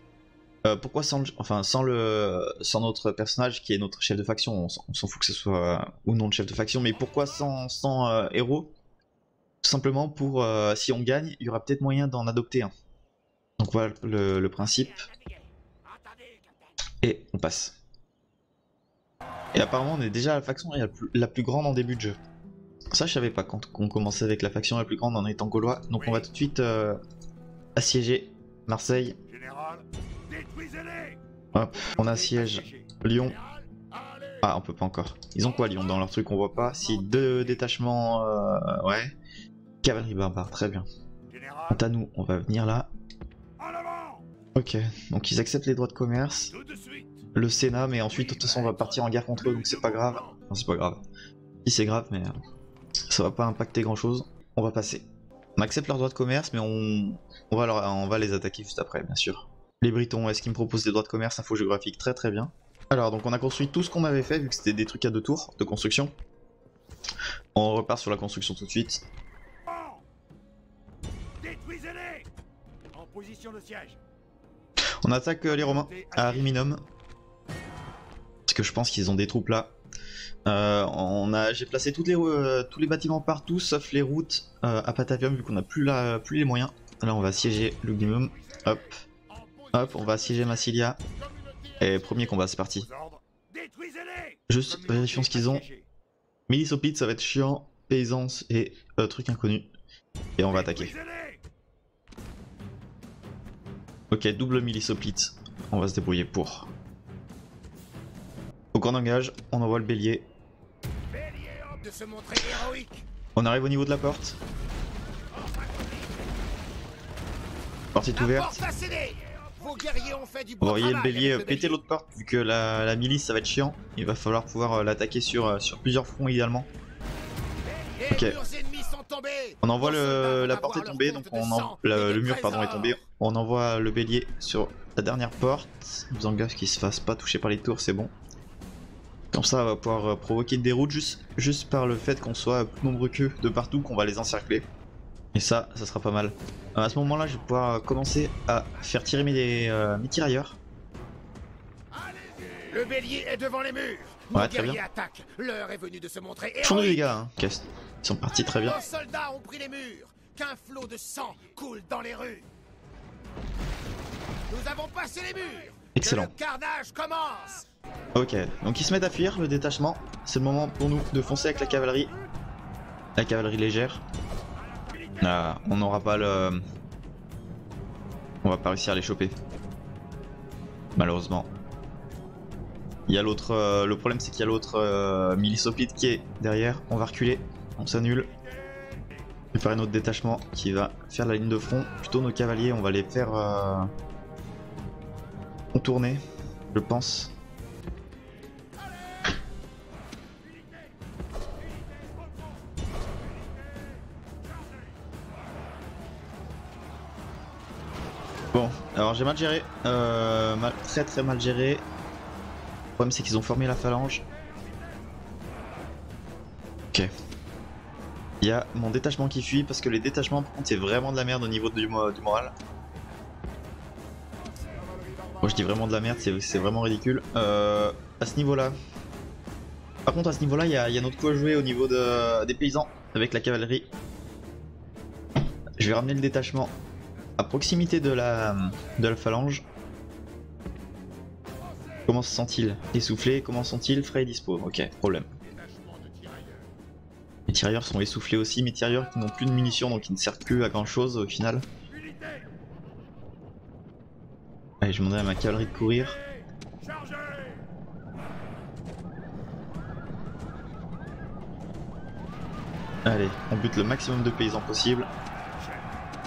Euh, pourquoi sans le, enfin sans le sans notre personnage qui est notre chef de faction on s'en fout que ce soit euh, ou non le chef de faction mais pourquoi sans, sans euh, héros? Tout simplement pour si on gagne il y aura peut-être moyen d'en adopter un donc voilà le, principe. Et on passe. Et apparemment on est déjà la faction plus, la plus grande en début de jeu. Ça je savais pas quand on commençait avec la faction la plus grande en étant gaulois. Donc on va tout de suite euh, assiéger Marseille. Général, Hop, on assiège Lyon. Ah on peut pas encore. Ils ont quoi Lyon dans leur truc on voit pas? Si deux détachements... euh, ouais. Cavalerie barbare, très bien. Quant à nous, on va venir là. Ok, donc ils acceptent les droits de commerce. Le Sénat, mais ensuite de toute façon on va partir en guerre contre eux, donc c'est pas grave. Enfin, c'est pas grave. Si c'est grave, mais euh, ça va pas impacter grand chose. On va passer. On accepte leurs droits de commerce, mais on, on, va, leur- on va les attaquer juste après, bien sûr. Les Britons, est-ce qu'ils me proposent des droits de commerce infogéographiques Très très bien. Alors, donc on a construit tout ce qu'on avait fait, vu que c'était des trucs à deux tours de construction. On repart sur la construction tout de suite. Détruisez-les En position de siège On attaque euh, les Romains à Riminum. Parce que je pense qu'ils ont des troupes là. Euh, on a, j'ai placé les, euh, tous les bâtiments partout, sauf les routes euh, à Patavium, vu qu'on a plus, plus les moyens. Là, on va assiéger Lugdunum. Hop, hop, on va assiéger Massilia. Et premier combat, c'est parti. Juste vérifions ce qu'ils ont. pit, ça va être chiant. Paysance et truc inconnu. Et on va attaquer. Ok, double pit. On va se débrouiller pour. Au on engage, on envoie le bélier. Bélier homme de se montrer héroïque On arrive au niveau de la porte. Porte est ouverte. Vos guerriers ont fait du On bon va envoyer le bélier péter l'autre porte, vu que la, la milice ça va être chiant. Il va falloir pouvoir euh, l'attaquer sur, euh, sur plusieurs fronts idéalement. Ok. On envoie le, la porte est tombée, donc on en- le, mur pardon est tombé. On envoie le bélier sur la dernière porte. Faisant gaffe qu'il se fasse pas toucher par les tours, c'est bon. Comme ça, on va pouvoir euh, provoquer une déroute juste, juste par le fait qu'on soit plus nombreux qu'eux de partout, qu'on va les encercler. Et ça, ça sera pas mal. Euh, à ce moment-là, je vais pouvoir commencer à faire tirer mes, euh, mes tirailleurs. Le bélier est devant les murs Ouais, Nos très guerriers attaquent L'heure est venue de se montrer héroïque dégâts, hein. Ok, Ils sont partis très bien. Nos soldats ont pris les murs Qu'un flot de sang coule dans les rues Nous avons passé les murs Excellent. Que le carnage commence Ok, donc ils se mettent à fuir, le détachement. C'est le moment pour nous de foncer avec la cavalerie. La cavalerie légère. On n'aura pas le... On va pas réussir à les choper. Malheureusement. Il y a l'autre... euh, le problème c'est qu'il y a l'autre euh, qui est derrière. On va reculer, on s'annule. Préparer notre détachement qui va faire la ligne de front. Plutôt nos cavaliers, on va les faire... Euh... contourner, je pense. Alors j'ai mal géré, euh, très très mal géré. Le problème c'est qu'ils ont formé la phalange. Ok. Il y a mon détachement qui fuit parce que les détachements par contre c'est vraiment de la merde au niveau du, mo- du moral. Moi je dis vraiment de la merde, c'est vraiment ridicule. Euh, à ce niveau-là. Par contre à ce y, a- il y a notre coup à jouer au niveau de- des paysans avec la cavalerie. Je vais ramener le détachement à proximité de la, de la phalange. Comment se sent-il Essoufflé Comment se sent-il Frais et dispo. Ok, problème. Les tirailleurs sont essoufflés aussi, mes tirailleurs qui n'ont plus de munitions donc qui ne servent plus à grand chose au final. Allez, je demanderai à ma cavalerie de courir. Allez, on bute le maximum de paysans possible.